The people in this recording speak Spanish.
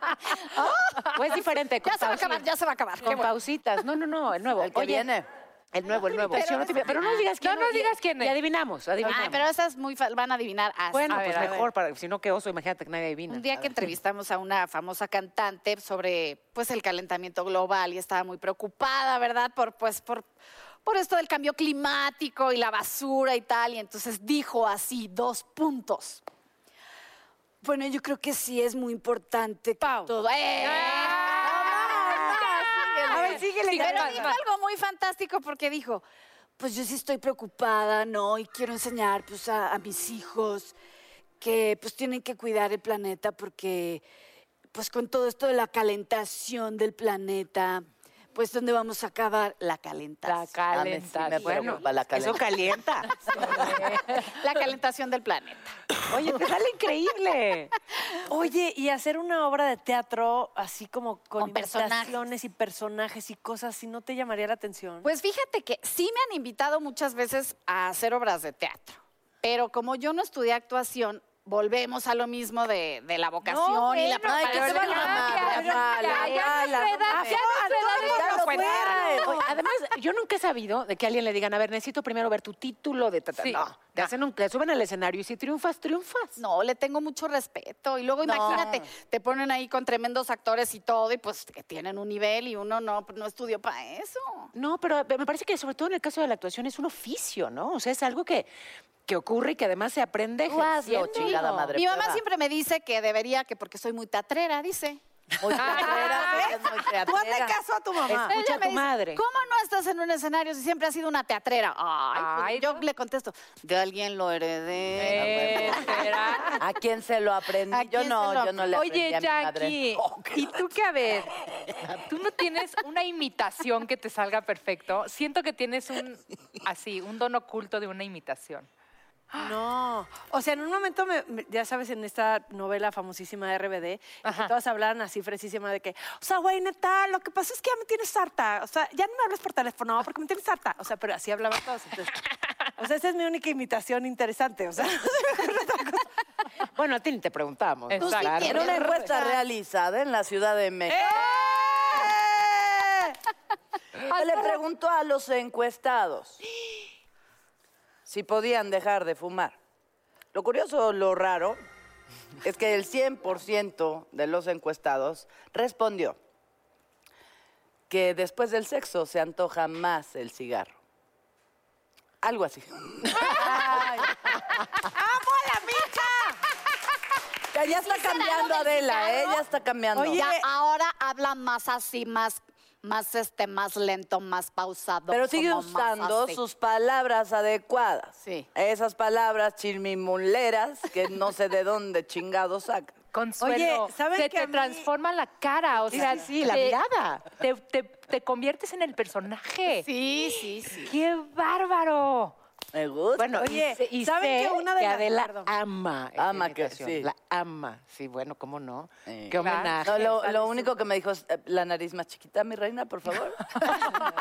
pues es diferente. ya con se va a pausitas. acabar, ya se va a acabar. Con pausitas. No, no, no, el nuevo. El que Oye, viene. El nuevo, el nuevo. Sí, no te- Pero, no digas quién No, no y- digas quién es. Y adivinamos, adivinamos. Ay, Ah, pero esas muy fa- van a adivinar así. Bueno, A ver, pues a ver. mejor, para, si no, qué oso, imagínate que nadie adivina. Un día que entrevistamos a una famosa cantante sobre pues el calentamiento global y estaba muy preocupada, ¿verdad? Por pues por por esto del cambio climático y la basura y tal, y entonces dijo así dos puntos. Bueno, yo creo que sí es muy importante que todo. ¡Eh! Ah, A a ver, síguele, Pero Carmen. dijo algo muy fantástico porque dijo, pues yo sí estoy preocupada, ¿no? Y quiero enseñar pues a, a mis hijos que pues tienen que cuidar el planeta porque pues con todo esto de la calentación del planeta, pues ¿dónde vamos a acabar? La calentación. Ah, me- sí me preocupa la Eso calenta. calienta. la calentación del planeta. Oye, te sale increíble. Oye, y hacer una obra de teatro así como con, Con personajes. imitaciones y personajes y cosas, ¿sí no te llamaría la atención? Pues fíjate que sí me han invitado muchas veces a hacer obras de teatro, pero como yo no estudié actuación, volvemos a lo mismo de, de la vocación No, y bueno, la preparación. Ay, que se valga Verónica, madre, Verónica, avala, ya no avala, es verdad, ya no no es verdad, mames. ya no Ya lo cuenta. fue. pues. Oye, Además, yo nunca he sabido de que a alguien le digan, a ver, necesito primero ver tu título de... ta, ta". Sí. No, te, hacen un, te suben al escenario y si triunfas, triunfas. No, le tengo mucho respeto. Y luego No. imagínate, te ponen ahí con tremendos actores y todo, y pues que tienen un nivel y uno no, no estudió para eso. No, pero me parece que sobre todo en el caso de la actuación es un oficio, ¿no? O sea, es algo que, que ocurre y que además se aprende Tú hazlo, ejerciendo. chingada madre. Mi mamá prueba. siempre me dice que debería, que porque soy muy tatrera, dice. Muy teatrera, ¿ves? es muy Tú hazle teatrera. caso a tu mamá. Escucha Ella a me tu dice, madre. ¿Cómo no estás en un escenario si siempre has sido una teatrera? Ay, Ay, pues, yo no. le contesto, de alguien lo heredé. Eh, ¿será? ¿A quién se lo aprendí? ¿A Yo quién se lo no, yo no le aprendí Oye, a mi madre. Jackie, ¿y tú qué a ver? ¿Tú no tienes una imitación que te salga perfecto? Siento que tienes un, así, un don oculto de una imitación. No. O sea, en un momento, me- me- ya sabes, en esta novela famosísima de RBD, que todas hablaban así fresísima de que, o sea, güey, neta, lo que pasa es que ya me tienes harta. O sea, ya no me hablas por teléfono porque me tienes harta. O sea, pero así hablaban todos. entonces, o sea, esa es mi única imitación interesante. O sea, Bueno, a ti ni te preguntamos. Tú sí Claro. En una encuesta realizada en la Ciudad de México. ¡Eh! Se Le preguntó a los encuestados si podían dejar de fumar. Lo curioso, lo raro, es que el 100% de los encuestados respondió que después del sexo se antoja más el cigarro. Algo así. Ya, ya está cambiando del Adela, ¿eh? cigarro? Ya está cambiando. Ya ahora habla más así, más, más este, más lento, más pausado. Pero sigue como más usando así. sus palabras adecuadas. Sí. Esas palabras chilmimuleras que no sé de dónde chingado saca. Consuelo, Oye, ¿saben se que te a mí- transforma la cara, o sea, sí, sí, la te- mirada. Te, te- te conviertes en el personaje. Sí, sí, sí. ¡Qué bárbaro! Me gusta. Bueno, Oye, y, sé- y ¿saben sé que una de las- Adela perdón. ama esa Ama que- imitación, sí. La ama. Sí, bueno, ¿cómo no? Eh. Qué homenaje. No, lo, lo único que me dijo es eh, la nariz más chiquita, mi reina, por favor.